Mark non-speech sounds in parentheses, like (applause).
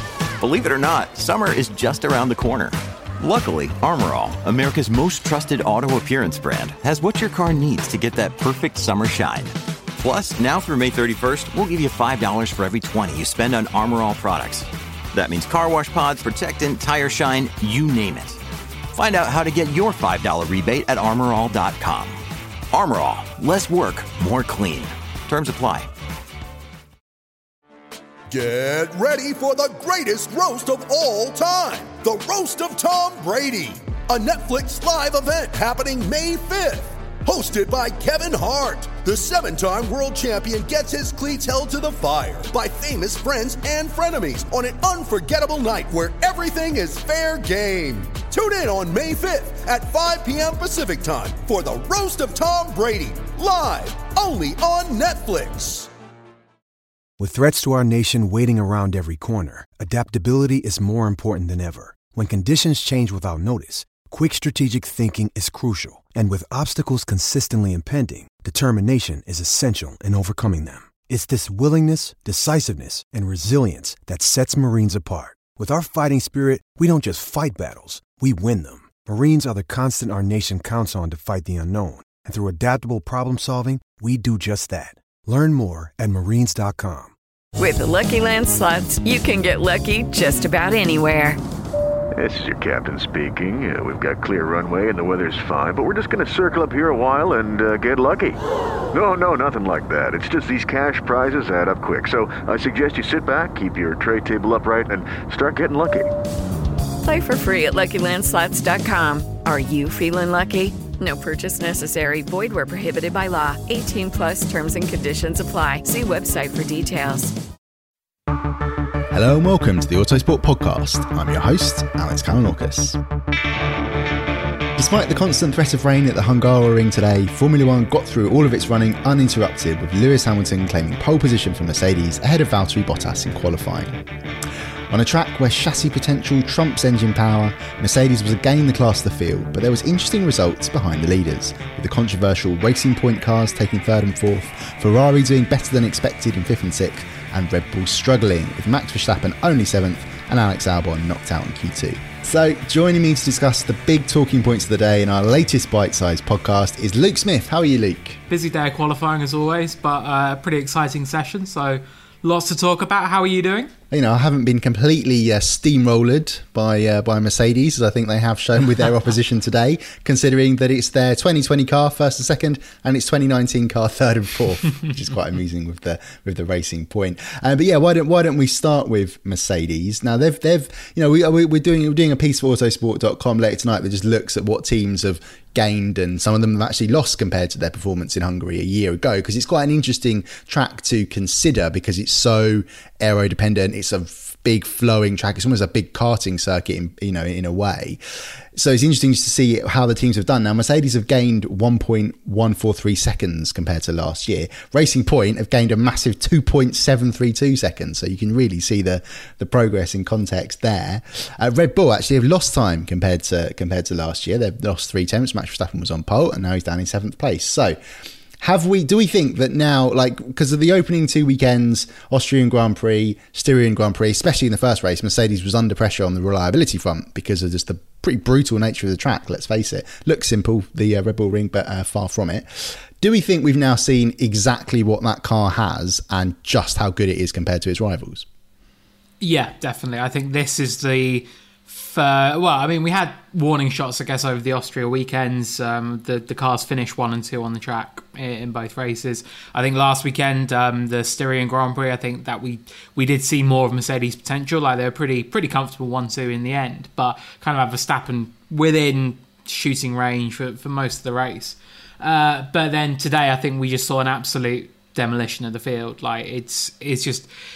Believe it or not, summer is just around the corner. Luckily, Armor All, America's most trusted auto appearance brand, has what your car needs to get that perfect summer shine. Plus, now through May 31st, we'll give you $5 for every 20 you spend on Armor All products. That means car wash pods, protectant, tire shine, you name it. Find out how to get your $5 rebate at armorall.com. Armor All, less work, more clean. Terms apply. Get ready for the greatest roast of all time the Roast of Tom Brady, a Netflix live event happening May 5th. Hosted by Kevin Hart, the seven time world champion gets his cleats held to the fire by famous friends and frenemies on an unforgettable night where everything is fair game. Tune in on May 5th at 5 p.m. Pacific time for the Roast of Tom Brady, live only on Netflix. With threats to our nation waiting around every corner, adaptability is more important than ever. When conditions change without notice, quick strategic thinking is crucial. And with obstacles consistently impending, determination is essential in overcoming them. It's this willingness, decisiveness, and resilience that sets Marines apart. With our fighting spirit, we don't just fight battles, we win them. Marines are the constant our nation counts on to fight the unknown. And through adaptable problem solving, we do just that. Learn more at marines.com. With the Lucky Land slots, you can get lucky just about anywhere. This is your captain speaking. Uh, we've got clear runway and the weather's fine, but we're just going to circle up here a while and uh, get lucky. No, no, nothing like that. It's just these cash prizes add up quick. So I suggest you sit back, keep your tray table upright, and start getting lucky. Play for free at LuckyLandSlots.com. Are you feeling lucky? No purchase necessary. Void where prohibited by law. 18 plus terms and conditions apply. See website for details. Hello and welcome to the Autosport Podcast. I'm your host, Alex Kalinauckas. Despite the constant threat of rain at the Hungaroring today, Formula One got through all of its running uninterrupted, with Lewis Hamilton claiming pole position for Mercedes ahead of Valtteri Bottas in qualifying. On a track where chassis potential trumps engine power, Mercedes was again the class of the field, but there was interesting results behind the leaders, with the controversial Racing Point cars taking third and fourth, Ferrari doing better than expected in fifth and sixth, and Red Bull struggling, with Max Verstappen only seventh and Alex Albon knocked out in Q2. So, joining me to discuss the big talking points of the day in our latest bite-sized podcast is Luke Smith. How are you, Luke? Busy day qualifying as always, but uh, a pretty exciting session. So, lots to talk about. How are you doing? You know, I haven't been completely uh, steamrolled by uh, by Mercedes, as I think they have shown with their (laughs) opposition today. Considering that it's their 2020 car first and second, and its 2019 car third and fourth, (laughs) which is quite amusing with the with the racing point. Uh, but yeah, why don't why don't we start with Mercedes? Now they've they've you know we we're doing we're doing a piece for Autosport.com later tonight that just looks at what teams have gained and some of them have actually lost compared to their performance in Hungary a year ago because it's quite an interesting track to consider because it's so aero dependent. It's a big flowing track. It's almost a big karting circuit, in, you know, in a way. So it's interesting to see how the teams have done. Now, Mercedes have gained 1.143 seconds compared to last year. Racing Point have gained a massive 2.732 seconds. So you can really see the the progress in context there. Uh, Red Bull actually have lost time compared to compared to last year. They've lost three tenths. Max Verstappen was on pole, and now he's down in seventh place. So have we do we think that now like because of the opening two weekends austrian grand prix styrian grand prix especially in the first race mercedes was under pressure on the reliability front because of just the pretty brutal nature of the track let's face it. Looks simple the uh, red bull ring but uh, far from it. Do we think we've now seen exactly what that car has and just how good it is compared to its rivals? Yeah definitely. I think this is the uh, well, I mean, we had warning shots, I guess, over the Austria weekends. Um, the the cars finished one and two on the track in, both races. I think last weekend, um, the Styrian Grand Prix, I think that we we did see more of Mercedes' potential. Like they were pretty pretty comfortable one two in the end, but kind of have a Verstappen within shooting range for, for most of the race. Uh, but then today, I think we just saw an absolute demolition of the field. Like it's it's just